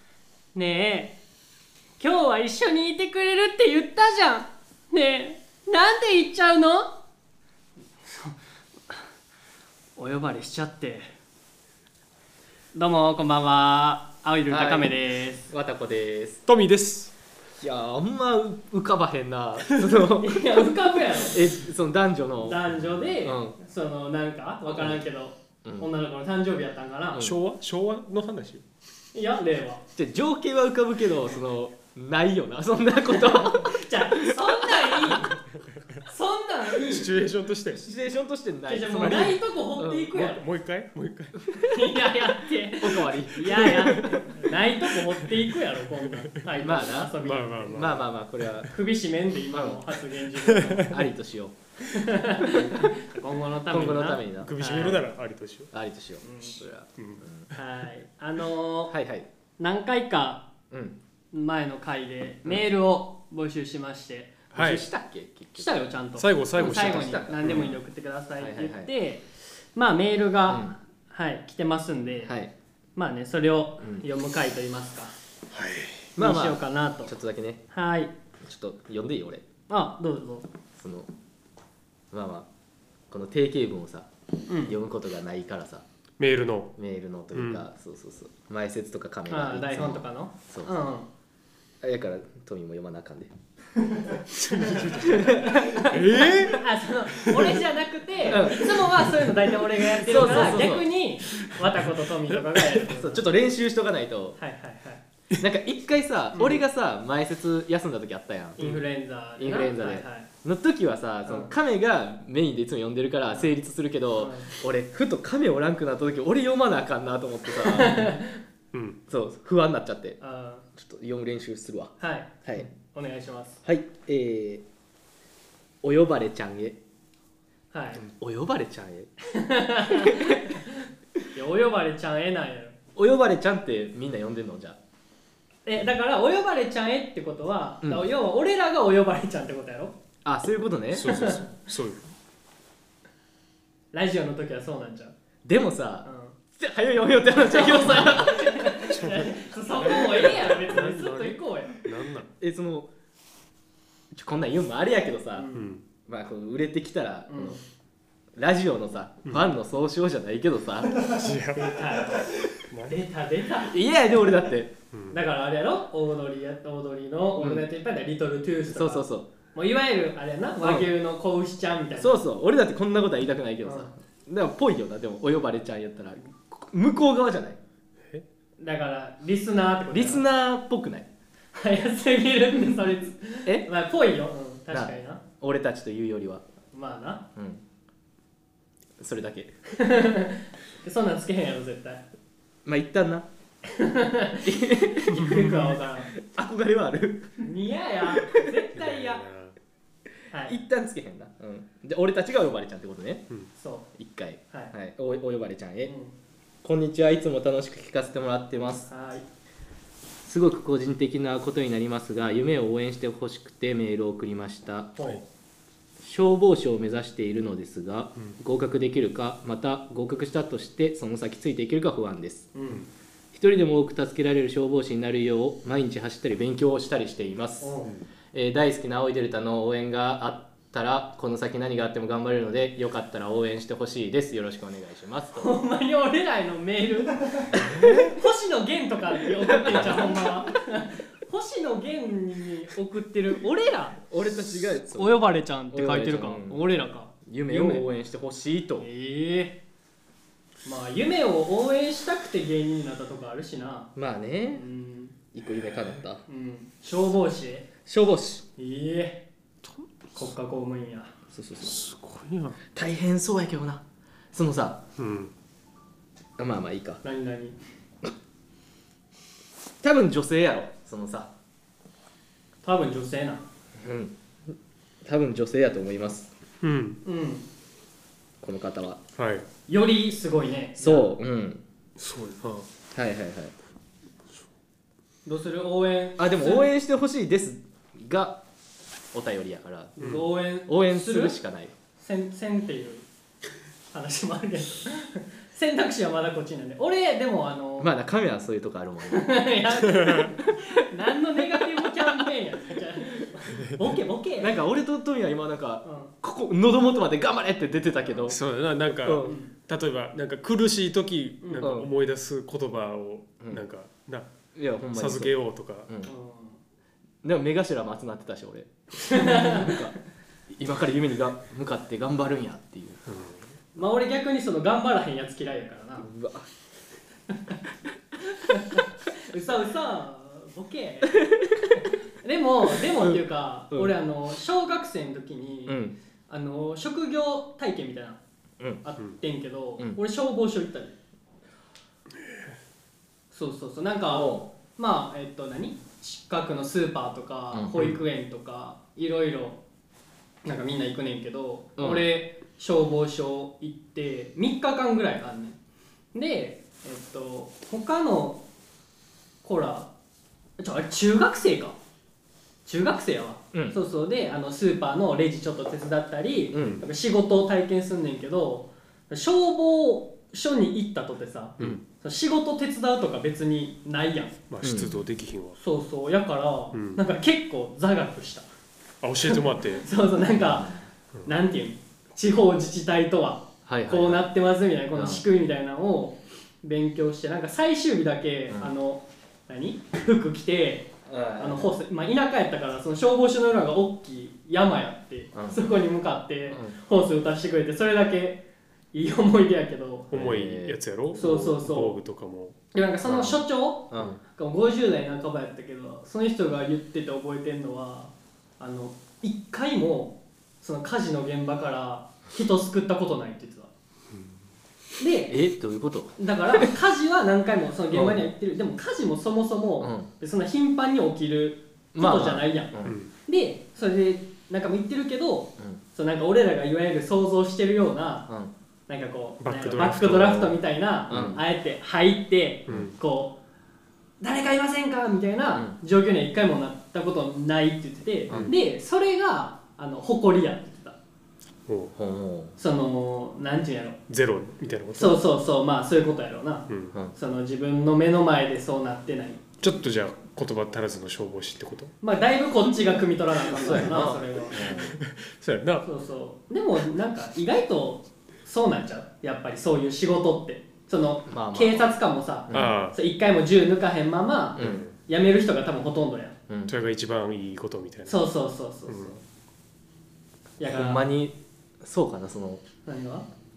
ねえ今日は一緒にいてくれるって言ったじゃんねえなんで言っちゃうの お呼ばれしちゃってどうもこんばんは青いルタカメです、わたこですトミーですいやあんまう浮かばへんなそのい、や浮かぶやろえその男女の 男女で、うんそのなんか分からんけど、うん女の子の誕生日やったんかな、昭和昭和の話いや令和じゃ情景は浮かぶけどそのないよなそ んなことじゃあそんなんいいそんなんい いシチュエーションとしてシチュエーションとしてないじゃあつもまうりないとこ掘っていくやろ、もう一回もう一回いややっておかわりいややってないとこ持っていくやろこんなんはいまあ遊び、まあまあままあ、あまあまあこれは首絞めんで今の発言自分ありとしよう今後のため今後になのためにな首絞めるならありとしよありとしよう、それはう、うんはいあのーはいはい何回かうん前の回でメールを募集しまして、はい募集したっけ結局したよちゃんと最後最後最後しにた何でもいいんで送ってくださいって言って、うんはいまあメールが、うんはい来てますんで、はいまあねそれをうん読む回と言いますか、まあにましようあかなと、ちょっとだけねはいちょっと読んでいい俺あどうぞそのまあまあこの定型文をさうん読むことがないからさメールのメールのというか、そうそうそう前説とかカメラあ台本とかのそううんうんやからトミーも読まなあかんでえあその俺じゃなくて、いつもはそういうの大体俺がやってるからそうそうそうそう逆にわたことトミーとかがやるそうちょっと練習しとかないとはいはいはいなんか一回さ、俺がさ前説休んだ時あったやんインフルエンザでなインフルエンザではいはいの時はさその亀がメインでいつも呼んでるから成立するけど、うん俺ふと亀おらんくなった時俺読まなあかんなと思ってさ ー、うんそう不安になっちゃってあちょっと読む練習するわーはいはいお願いしますはいえー、お呼ばれちゃんへはいお呼ばれちゃんへいやお呼ばれちゃんえなんやろお呼ばれちゃんってみんな呼んでんのじゃあえだからお呼ばれちゃんえってことは、うんだから要は俺らがお呼ばれちゃんってことやろあそういうことねそうそうそうそういうラジオの時はそうなんじゃう、でもさう「早い読めよ」って話だけどさん、いやそそこもええやろ別にずっと行こうやなんなんえそのちょこんなん言うのもあれやけどさ、うんうんまあこの売れてきたら、うんこのラジオのさ、ファンの総称じゃないけどさ はい出た出たいやいやで俺だってうんだからあれやろオードリーやオードリーのオールナイトいっぱいでリトルトゥースとそうかそうそうもういわゆるあれやな和牛の子牛ちゃんみたいなそうそう俺だってこんなことは言いたくないけどさ、でもぽいよなでもお呼ばれちゃんやったらこ向こう側じゃないだからリスナーってことリスナーナーっぽくない早すぎるんでそれつえまあぽいよ、うん、確かにな俺たちというよりはまあなうんそれだけそんなんつけへんやろ絶対まあ一旦な行くかわか らん 憧れはある嫌や絶対嫌はい一旦つけへんな、うん、で俺たちがお呼ばれちゃんってことねそ一回、うはい、はい、おお呼ばれちゃんへ、うんこんにちはいつも楽しく聞かせてもらってますはいすごく個人的なことになりますが夢を応援してほしくてメールを送りましたほう消防士を目指しているのですが、うん合格できるかまた合格したとしてその先ついていけるか不安ですうん一人でも多く助けられる消防士になるよう毎日走ったり勉強をしたりしています、おうえー大好きな青いデルタの応援があったらこの先何があっても頑張れるのでよかったら応援してほしいですよろしくお願いしますとほんまに俺らへのメール星野源とかに送ってんじゃんほんまは星野源に送ってる俺ら 俺たちがお呼ばれちゃんって書いてるかお呼ばれちゃん俺らか夢を応援してほしいとええまあ夢を応援したくて芸人になったとこあるしなまあうねん、一個夢叶ったうん、消防士え消防士え国家公務員やそうそうそうすごいな大変そうやけどなそのさうんあまあまあいいか何何多分女性やろそのさ多分女性なうん多分女性やと思いますうんうんこの方ははいよりすごいねそううんそうやなはいはいはいどうする応援あでも応援してほしいですがお便りやからうん応援応援するしかないせんせんっていう話もあるけどせ選択肢はまだこっちなんで俺でもあの、まあな亀はそういうとこあるもんね いや何のネガティブキャンペーンやじゃあボケボ ケなんか俺とトミは今なんかうんここ喉元まで頑張れって出てたけどそうやななんか、うん例えばなんか苦しい時うんなんか思い出す言葉をうんなんか、ないやほんまにそう授けようとか、うんうでも目頭も集まってたし俺なんか今から夢にが向かって頑張るんやっていうんまあ俺逆にその頑張らへんやつ嫌いやからなうわうさうさボケ でもでもっていうか、うん俺あの小学生の時に、うんあの職業体験みたいなのうんあってんけど、うん俺消防署行ったり、そうそうそうなんかおまあえっと何近くのスーパーとかうん保育園とかいろいろなんかみんな行くねんけど、うん俺消防署行って3日間ぐらいあんねんでえっと他の子らちょあれ中学生か中学生やわ、うんそうそうであのスーパーのレジちょっと手伝ったり、うんなんか仕事を体験すんねんけど消防署に行ったとてさ、うんその仕事手伝うとか別にないやんまあ出動できひんわ、そうそうやから、うんなんか結構座学したあ教えてもらってそうそうなんか、なんていうの地方自治体とははいはいこうなってますみたいなこうのん仕組みみたいなのを勉強してなんか最終日だけ、うんあの何服着てああのホース、まあ、田舎やったからその消防署の裏が大きい山やって、うんそこに向かってうんホース打たしてくれてそれだけいい思い出やけど重いやつやろ、そうそうそう防具とかもでなんかその所長うんうんが50代半ばやったけどその人が言ってて覚えてんのはあの一回もその火事の現場から人救ったことないって言ってた、でえどういうことだから火事は何回もその現場には行ってる、でも火事もそもそも、そんな頻繁に起きることじゃないやん、まあまあうんでそれでなんかも言ってるけどうんそうなんか俺らがいわゆる想像してるようなうんなんかこうバックドなんラかバッフクトドラフトみたいな、うんあえて入って、うんこう誰かいませんかみたいな状況には一回もなったことないって言ってて、うんでそれがあの誇りやって言ってたもうほうそのなんていうんやろゼロみたいなことそうそうそうまあそういうことやろうな、うんうんその自分の目の前でそうなってないちょっとじゃあ言葉足らずの消防士ってことまあだいぶこっちが汲み取らなあかったよなそうやなそれはそうやなそうそうでもなんか意外とそうなんちゃうやっぱりそういう仕事ってその、まあまあ警察官もさ、うんあそう一回も銃抜かへんまま、あ、うん辞める人が多分ほとんどやんうんそれが一番いいことみたいなそうそうそうそうそう、うんやかほらんまにそうかなその何が